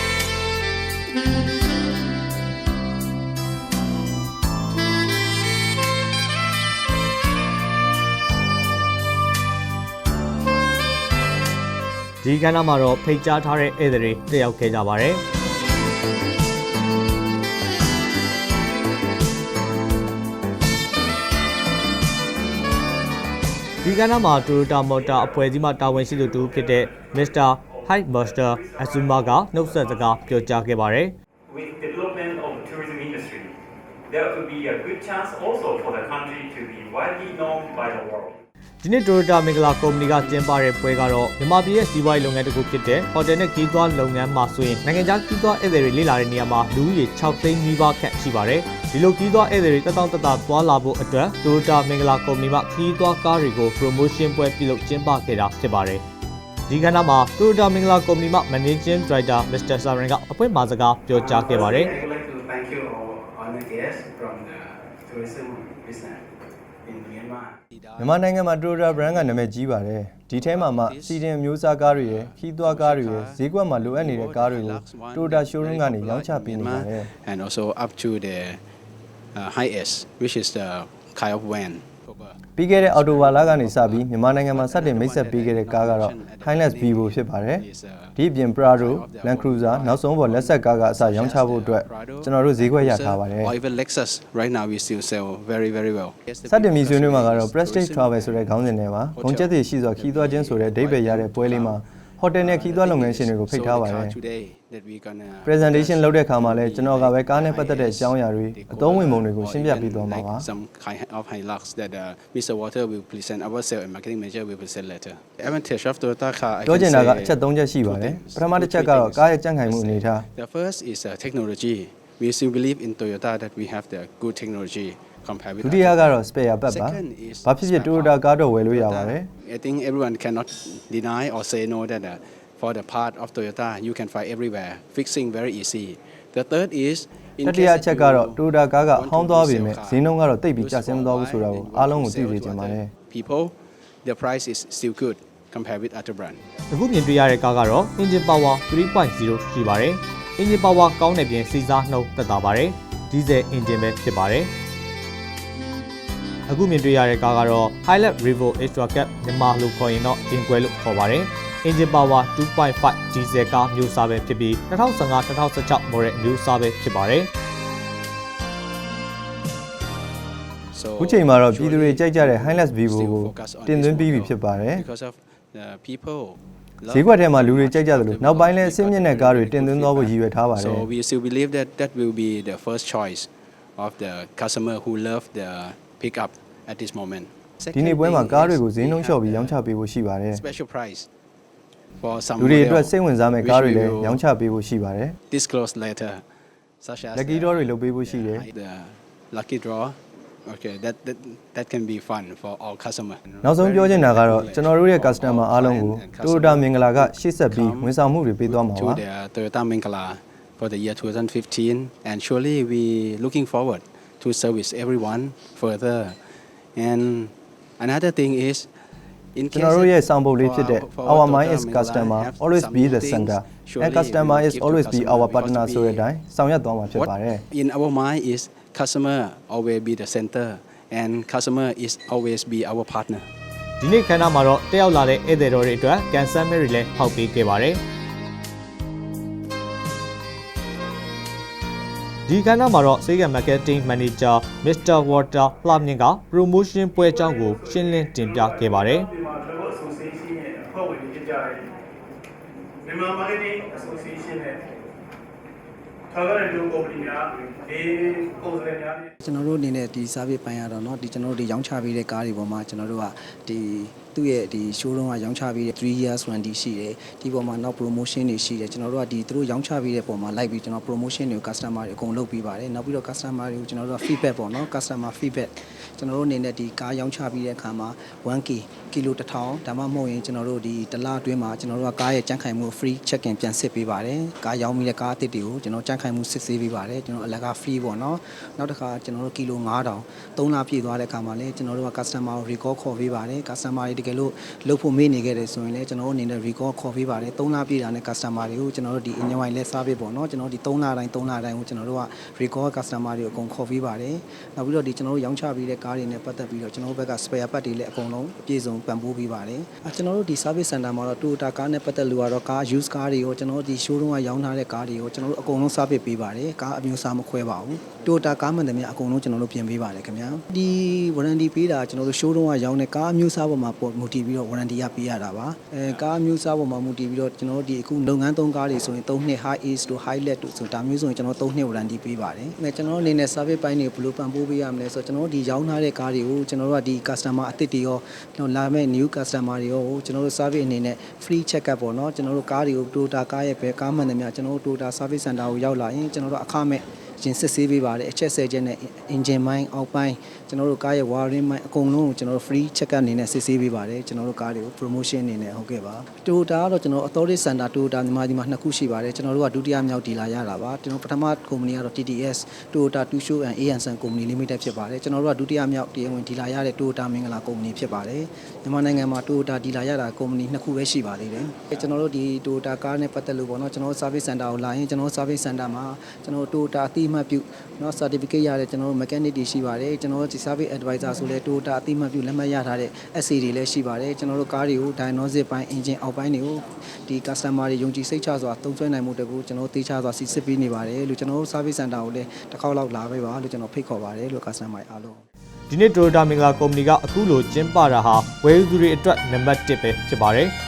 ဒီကဏ္ဍမှာတော့ဖိတ်ကြားထားတဲ့ဧည့်သည်တွေတက်ရောက်ခဲ့ကြပါတယ်ဒီကဏ္ဍမှာ Toyota Motor အဖွဲ့အစည်းမှတာဝန်ရှိသူတူဖြစ်တဲ့ Mr. Hyde Master Azuma ကနှုတ်ဆက်စကားပြောကြားခဲ့ပါတယ် with development of tourism industry, there could be a good chance also for the country to be widely known by the world. ဒီနေ့ Toyota မင်္ဂလာကုမ္ပဏီကကျင်းပတဲ့ပွဲကတော့မြန်မာပြည်ရဲ့စီးပွားရေးလုပ်ငန်းတစ်ခုဖြစ်တဲ့ဟိုတယ်နဲ့ခီးသွွားလုပ်ငန်းမှာဆိုရင်နိုင်ငံခြားခီးသွွားဧည့်သည်တွေလေ့လာတဲ့နေရာမှာလူဦးရေ6သိန်းနီးပါးခန့်ရှိပါတယ်။ဒီလိုခီးသွွားဧည့်သည်တွေတက်တောင့်တက်တာသွားလာဖို့အတွက် Toyota မင်္ဂလာကုမ္ပဏီမှခီးသွွားကားတွေကို promotion ပွဲပြုလုပ်ကျင်းပခဲ့တာဖြစ်ပါတယ်။ဒီကဏ္ဍမှာ Toyota မင်္ဂလာကုမ္ပဏီမှ Managing Director Mr. Saran ကအပွင့်မှာစကားပြောကြားခဲ့ပါတယ်။ I would like to thank you our honored guests from the tourism business in Myanmar. မြန်မာနိုင်ငံမှာ Toyota brand ကနာမည်ကြီးပါတယ်ဒီထဲမှာမှစီဒင်မျိုးစားကားတွေရယ်ခီးသွွားကားတွေရယ်ဈေးကွက်မှာလိုအပ်နေတဲ့ကားတွေကို Toyota showroom ကနေရောင်းချပေးနေပါတယ် and also up to the uh, high S which is the kind of van ပြီးခဲ့တဲ့အော်တိုဘာလကနေစပြီးမြန်မာနိုင်ငံမှာစတင်မိတ်ဆက်ပေးခဲ့တဲ့ကားကတော့ Hilux Vivo ဖြစ်ပါတယ်ဒီအပြင် Prado Land Cruiser နောက်ဆုံးပေါ်လက်ဆက်ကားကအစရောင်းချဖို့အတွက်ကျွန်တော်တို့ဈေးကွက်ရထားပါတယ် or even Lexus right now we still sell very very well စတင်မီဆွေးနွေးမှာကတော့ Prestige Travel ဆိုတဲ့ခေါင်းစဉ်နဲ့ပါဂုံချက်တွေရှိစွာခီးသွွားခြင်းဆိုတဲ့အဓိပ္ပာယ်ရတဲ့ပွဲလေးမှာ ဟိုတယ်နဲ့ခီးသွွားလုပ်ငန်းရှင်တွေကိုဖိတ်ထားပါတယ် today that we gonna presentation လုပ်တဲ့အခါမှာလည်းကျွန်တော်ကပဲကားနဲ့ပတ်သက်တဲ့အကြောင်းအရာတွေအသုံးဝင်ပုံတွေကိုရှင်းပြပေးသွားမှာပါ some kind of Hilux that uh, Mr. Water will present our sales and marketing manager will present later advantage of Toyota car I ပြော can ချင်တာကအ say ချက်၃ချက်ရှိပါတယ်ပထမတစ်ချက်ကတော့ကားရဲ့ကြံ့ခိုင်မှုအနေထား The first is uh, technology. We still believe in Toyota that we have the good technology compared with ဒုတိယ others. ကတော့ spare ပတ်ပါ Second is ဘာဖြစ်ဖြစ် spare Toyota part. ကားတော့ဝယ်လို့ရပါတယ် I think everyone cannot deny or say no that uh, for the part of Toyota you can find everywhere. Fixing very easy. The third is in တတိယ case အချက် that ကတော့ you Toyota ကားက want to ဟောင်းသွားပေ resell မဲ့ car, ဈေးနှုန်းကတော့တိတ်ပြီး use ကျဆင်းမသွားဘူးဆိုတာကို Huawei အားလုံး and ကို you သိ want စေ to ချင် sell ပါ to တယ် other people the price is still good compared with other brand. အခုမြင်တွေ့ရတဲ့ကားကတော့ engine power 3.0ရှိပါတယ်။ engine power ကောင်းတဲ့ပြင်စီးစားနှုန်းသက်သာပါတယ်။ diesel engine ပဲဖြစ်ပါတယ်။အခုမြင်တွေ့ရတဲ့ကားကတော့ Hilux Revo Extra Cab မြန်မာလို့ခေါ်ရင်တော့ Inquel လို့ခေါ်ပါတယ်။ engine power 2.5 diesel ကားမျိုးစားပဲဖြစ်ပြီး2015-2016 model မျိုးစားပဲဖြစ်ပါတယ်။ So အခုချိန်မှာတော့ပြည်သူတွေကြိုက်ကြတဲ့ Hilux we Vivo still ကို focus on တင်သွင်း this ပြီးပြီ model ဖြစ်ပါတယ် because of the people ဈေးကွက်ထဲမှာလူတွေကြိုက်ကြသလိုနောက်ပိုင်းလည်းအဆင့်မြင့်တဲ့ကားတွေတင်သွင်းသွားဖို့ရည်ရွယ်ထားပါတယ် So we still believe that that will be the first choice of the customer who love the pickup at this moment. ဒီနေ့ပွဲမှာကားတွေကိုဈေးနှုန်းလျှော့ပြီးရောင်းချပေးဖို့ရှိပါတယ် special price for some လူတွေအတွက် model စိတ်ဝင်စားမယ့်ကားတွေလည်း which we will ရောင်းချပေးဖို့ရှိပါတယ် disclose later such as lucky the- draw တွေလုပ်ပေးဖို့ရှိတယ် the lucky draw Okay that that that can be fun for our customer. နောက်ဆုံးပြောချင်တာကတော့ကျွန်တော်တို့ရဲ့ customer အားလုံးကို Toyota မင်္ဂလာကရှေ့ဆက်ပြီးဝန်ဆောင်မှုတွေပေးသွားမှာပါ To the Toyota Mingala for the year 2015 and surely we looking forward to service everyone further. And another thing is ကျွန်တော်တို့ရဲ့ဆောင်ပုဒ်လေးဖြစ်တဲ့ our mind is customer always be the center. and customer is always be our partner ဆိုတဲ့အတိုင်းဆောင်ရွက်သွားမှာဖြစ်ပါတယ် in our mind is customer always be the center and customer is always be our partner ဒီနေ့ခန်းနာမှာတော့တက်ရောက်လာတဲ့ဧည့်သည်တော်တွေအတွက်ကန်ဆယ်မဲတွေလည်းဖောက်ပေးခဲ့ပါတယ်။ဒီခန်းနာမှာတော့စေကံ marketing manager Mr. Walter လှမြင့်က promotion ပွဲအကြောင်းကိုရှင်းလင်းတင်ပြခဲ့ပါတယ်ဒီမှာ Travel Association ရဲ့အဖွဲ့ဝင်တွေဖြစ်ကြတဲ့မြန်မာ Marketing Association နဲ့ ထားတဲ့လူကုမ္ပဏီများဒီပုံစံများကျွန်တော်တို့အနေနဲ့ဒီ service ပိုင်းရတော့เนาะဒီကျွန်တော်တို့ဒီရောင်းချပေးတဲ့ကားတွေပေါ်မှာကျွန်တော်တို့ကဒီ သူ့ရဲ့ဒီ showroom ကရောင်းချပြီးတဲ့3 years warranty ရှိတယ်ဒီပေါ်မှာနောက် promotion တွေရှိတယ်ကျွန်တော်တို့ကဒီသူတို့ရောင်းချပြီးတဲ့ပေါ်မှာလိုက်ပြီးကျွန်တော် promotion တွေကို customer တွေအကုန်လုပ်ပေးပါတယ်နောက်ပြီးတော့ customer တွေကိုကျွန်တော်တို့က feedback ပေါ့နော် customer feedback ကျွန်တော်တို့အနေနဲ့ဒီကားရောင်းချပြီးတဲ့အခါမှာ 1k ကီလို1000ဒါမှမဟုတ်ရင်ကျွန်တော်တို့ဒီတစ်လအတွင်းမှာကျွန်တော်တို့ကကားရဲ့ကြန့်ခိုင်မှု free check in ပြန်စစ်ပေးပါတယ်ကားရောင်းပြီးတဲ့ကားအသစ်တွေကိုကျွန်တော်ကြန့်ခိုင်မှုစစ်ဆေးပေးပါတယ်ကျွန်တော်အလကား free ပေါ့နော်နောက်တစ်ခါကျွန်တော်တို့ကီလို9000 3လပြည့်သွားတဲ့အခါမှာလည်းကျွန်တော်တို့က customer ကို recall ခေါ်ပေးပါတယ် customer တွေကယ်လို့လုပ်ဖို့မေ့နေခဲ့တယ်ဆိုရင်လည်းကျွန်တော်တို့အနေနဲ့ recall ခေါ်ပေးပါတယ်3လပြည့်တာနဲ့ customer တွေကိုကျွန်တော်တို့ဒီ engine wine လက်စားပေးပေါ့နော်ကျွန်တော်တို့ဒီ3လတိုင်း3လတိုင်းကိုကျွန်တော်တို့က recall customer တွေကိုအကုန်ခေါ်ပေးပါတယ်နောက်ပြီးတော့ဒီကျွန်တော်တို့ရောင်းချပေးတဲ့ကားတွေနဲ့ပတ်သက်ပြီးတော့ကျွန်တော်တို့ဘက်က spare part တွေလည်းအကုန်လုံးအပြည့်စုံပံ့ပိုးပေးပါတယ်ကျွန်တော်တို့ဒီ service center မှာတော့ Toyota ကားနဲ့ပတ်သက်လို့ကတော့ကား use ကားတွေကိုကျွန်တော်တို့ဒီ showroom ကရောင်းထားတဲ့ကားတွေကိုကျွန်တော်တို့အကုန်လုံး service ပေးပါတယ်ကားအမျိုးအစားမခွဲပါဘူး Toyota ကားမှန်တယ်များအကုန်လုံးကျွန်တော်တို့ပြင်ပေးပါတယ်ခင်ဗျာဒီ warranty ပေးတာကျွန်တော်တို့ showroom ကရောင်းတဲ့ကားအမျိုးအစားပေါ်မှာပေါ်မူတည်ပြီးတော့ warranty ကပေးရတာပါအဲကားအမျိုးအစားပေါ်မှာမူတည်ပြီးတော့ကျွန်တော်တို့ဒီအခုလုပ်ငန်းသုံးကားတွေဆိုရင်3နှစ် high ace တို့ high let တို့ဆိုဒါမျိုးဆိုရင်ကျွန်တော်တို့3နှစ် warranty ပေးပါတယ်အဲကျွန်တော်တို့အနေနဲ့ service ပိုင်းတွေဘယ်လိုပံ့ပိုးပေးရမလဲဆိုတော့ကျွန်တော်တို့ဒီရောင်းထားတဲ့ကားတွေကိုကျွန်တော်တို့ကဒီ customer အသစ်တွေရောကျွန်တော်လာမဲ့ new customer တွေရောကျွန်တော်တို့ service အနေနဲ့ free check up ပေါ့နော်ကျွန်တော်တို့ကားတွေကို Toyota ကားရဲ့ဘယ်ကားမှန်တယ်များကျွန်တော်တို့ Toyota service center ကိုရောက်လာရင်ကျွန်တော်တို့အခမဲ့ ရှင်စစ်ဆေးပေးပါတယ်အချက်ဆဲချက်နဲ့ engine ပိုင်းအောက်ပိုင်းကျွန်တော်တို့ကားရဲ့ wiring ပိုင်းအကုန်လုံးကိုကျွန်တော်တို့ free check up အနေနဲ့စစ်ဆေးပေးပါတယ်ကျွန်တော်တို့ကားတွေကို promotion အနေနဲ့ဟုတ်ကဲ့ပါ Toyota ကတော့ကျွန်တော် authority center Toyota မြန်မာပြည်မှာနှစ်ခုရှိပါတယ်ကျွန်တော်တို့ကဒုတိယမြောက်ဒီလာရတာပါကျွန်တော်ပထမကုမ္ပဏီကတော့ TTS Toyota Two Show and ANSN Company Limited ဖြစ်ပါတယ်ကျွန်တော်တို့ကဒုတိယမြောက်တရားဝင်ဒီလာရတဲ့ Toyota မင်္ဂလာကုမ္ပဏီဖြစ်ပါတယ်မြန်မာနိုင်ငံမှာ Toyota ဒီလာရတာကုမ္ပဏီနှစ်ခုပဲရှိပါသေးတယ်ကျွန်တော်တို့ဒီ Toyota ကားနဲ့ပတ်သက်လို့ပေါ့နော်ကျွန်တော်တို့ service center ကိုလာရင်ကျွန်တော်တို့ service center မှာကျွန်တော်တို့ Toyota အတိအမှတ်ပြုနော် certificate ရတဲ့ကျွန်တော်တို့ mechanic တွေရှိပါတယ်ကျွန်တော်တို့ဒီ service advisor ဆိုလဲ Toyota အတိအမှတ်ပြုလက်မှတ်ရထားတဲ့ SC တွေလည်းရှိပါတယ်ကျွန်တော်တို့ကားတွေကို diagnostic ပိုင်း engine အောက်ပိုင်းတွေကိုဒီ customer တွေယုံကြည်စိတ်ချစွာသုံးစွဲနိုင်မှုတကူကျွန်တော်တို့တေးချစွာစီစစ်ပေးနေပါတယ်လို့ကျွန်တော်တို့ service center ကိုလည်းတစ်ခေါက်လောက်လာပေးပါလို့ကျွန်တော်ဖိတ်ခေါ်ပါတယ်လို့ customer တွေအားလုံးဒီနေ့ Toyota မင်္ဂလာကုမ္ပဏီကအခုလိုကျင်းပတာဟာဝယ်ယူသူတွေအတွက်နံပါတ်1ပဲဖြစ်ပါတယ်